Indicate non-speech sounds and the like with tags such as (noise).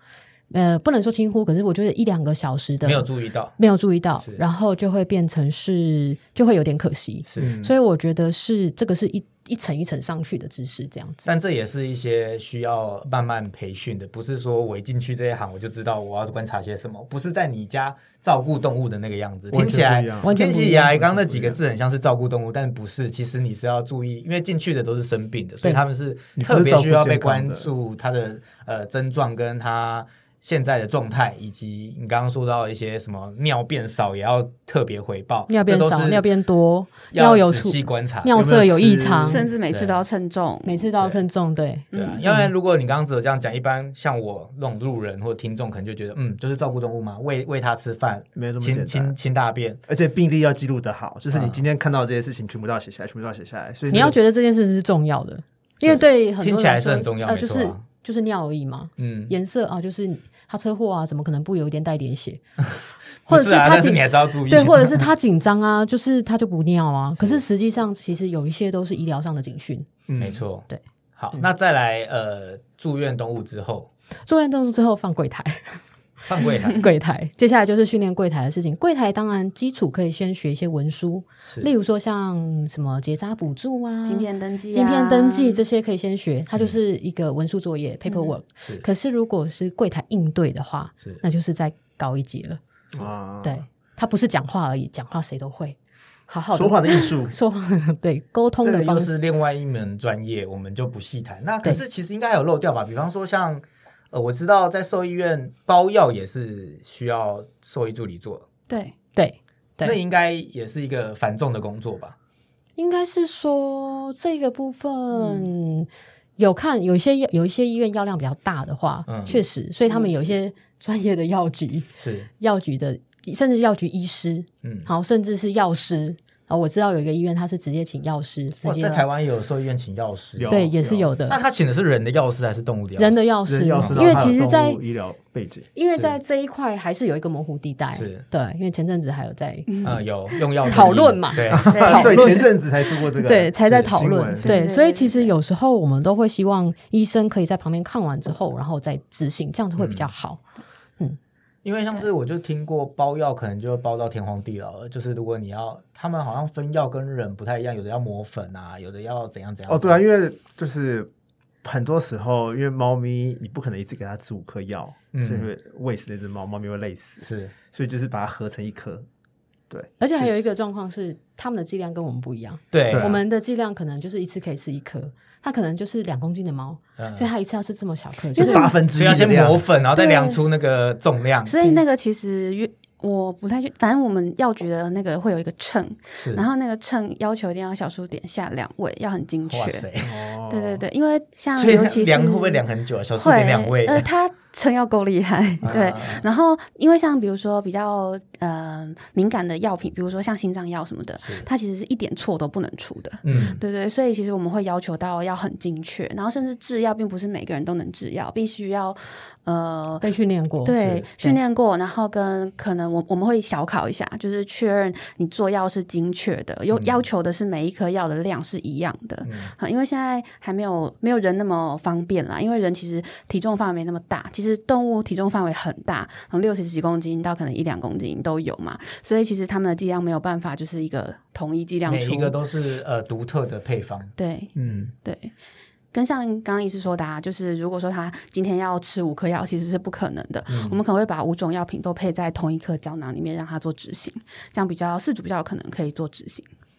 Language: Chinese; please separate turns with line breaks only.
呃，不能说轻呼，可是我觉得一两个小时的
没有注意到。
没有注意到
是，
然后就会变成是就会有点可惜。
是，
所以我觉得是这个是一一层一层上去的知识这样子。
但这也是一些需要慢慢培训的，不是说我一进去这一行我就知道我要观察些什么，不是在你家照顾动物的那个样子。
完
听起来
全不一样
完全
听
不一样
起来刚刚那几个字很像是照顾动物，但不是，其实你是要注意，因为进去的都是生病的，所以他们是
你不是
特别需要被
照顾健康
关
的
注他的呃症状跟他。现在的状态，以及你刚刚说到一些什么尿变少，也要特别回报。
尿变
这都
少，
是啊
尿变多，
要
尿有
仔
处
细观察。
尿
有
色有
没有
异
吃
常，
甚至嗯每次
对
都要称重，
每次都要称重，对。
对啊，
嗯
因为如果你刚刚只有这样讲，一般像我那种路人或听众，可能就觉得，嗯，就是照顾动物嘛，喂喂它吃饭，
没有这么简
清
单
清清大便，
而且病例要记录的好，就是你
嗯
今天看到这些事情，全部都要写下来，全部都要写下来。所以
你
那
要
个
觉得这件事是重要的，因为对很多人
听起来是
说
很重要，
呃，
没
就
错
是
啊。
就是尿而已嘛。
嗯，
颜色啊，就是他车祸啊，怎么可能不有一点带
(laughs)
点血？
不
或者
是啊，
他
但是
紧
你还是要注意，嗯
对，或者是他紧张啊，就是他就不尿
(laughs)
啊。可是实际上，其实有一些都是医疗上的警讯。
没错，
嗯对。
好，那再来呃，住院动物之后
做完动作之后放
(laughs)
柜台，
放柜
(laughs)
台
柜台，接下来就是训练柜台的事情。柜台当然基础可以先学一些文书，
是
例如说像什么结扎补助啊、
晶片登记、啊，
晶片登记这些可以先学，它就是一个文书作业 （paperwork）。
是
可是如果是柜台应对的话，
是
那就是再高一级了。
啊，
对，它不是讲话而已，讲话谁都会，好好地，
说话的艺术
说话对沟通
这
的
个
方
又
式。
是另外一门专业，我们就不细谈。那可
对
是其实应该还有漏掉吧？比方说像呃，我知道在兽医院包药也是需要兽医助理做，
(laughs) 对，
对，对
那应该也是一个繁重的工作吧？
应该是说这个部分、有看有一些有一些医院药量比较大的话，
嗯
确实，所以他们有一些专业的药局、
是，
药局的，甚至药局医师，
嗯，
好，甚至是药师。啊，我知道有一个医院，他是直接请药师，直
哇，
接
在台湾也有兽医院请药师，
有
对也是有
那
的，
他请的是人的药师还是动物的药师？
人的药师，
人要知道
啊因为
他有
其实
动
在，
物医疗背景，
因为
是
在这一块还是有一个模糊地带
是，
对，因为前阵子还有在
呃，有用药
讨
争议
论嘛
啊对，
(laughs)
讨
对，
论
前阵子才出过这个，
对，才在讨
新
论
闻。
对
对，
对
所以
对
其实
对
有时候我们都会希望医生可以在旁边看完之后，然后再执行，这样子会比较好。
因为像是我就听过包药，可能就包到天荒地老了。就是如果你要，他们好像分药跟人不太一样，有的要磨粉啊，有的要怎样怎样。
哦，对啊，因为就是很多时候，因为猫咪你不可能一次给它吃五颗药，
嗯
所以会喂死那只猫，猫咪会累死，
是
所以就是把它合成一颗。对，
而且还有一个状况是，他们的剂量跟我们不一样，
对
对啊
我们的剂量可能就是一次可以吃一颗，它可能就是两公斤的猫，
嗯
所以它一次要吃这么小颗，
就
就是是
八分之
所以
一
要
的
先
量
磨。粉，然后再
对
量出那个重量。
所以那个其实越我不太去，反正我们药局的那个会有一个秤，
是
然后那个秤要求一定要小数点下两位，要很精
哇
确。
塞，
哦
对对，对，因为像
所以
尤其是
量会不会量很久啊？小数
会
点两位， (laughs)
呃，它秤要够厉害，对
啊。
然后，因为像比如说比较呃敏感的药品，比如说像心脏药什么的
是，
它其实是一点错都不能出的。
嗯，
对对，所以其实我们会要求到要很精确，然后甚至制药并不是每个人都能制药，必须要呃
被训练过。
对
是
训练过，然后跟可能我我们会小考一下，就是确认你做药是精确的，有
嗯
要求的是每一颗药的量是一样的。啊，因为现在还没有没有人那么方便啦，因为人其实体重范围没那么大，其实动物体重范围很大，从六十几公斤到可能一两公斤都有嘛，所以其实他们的剂量没有办法就是一个统一剂量
每
出
一。个都是呃独特的配方。
对
嗯，
对，跟像刚刚医师说的、啊，就是如果说他今天要吃五颗药，其实是不可能的。我们可能会把五种药品都配在同一颗胶囊里面，让它做执行，这样比较饲主比较有可能可以做执行。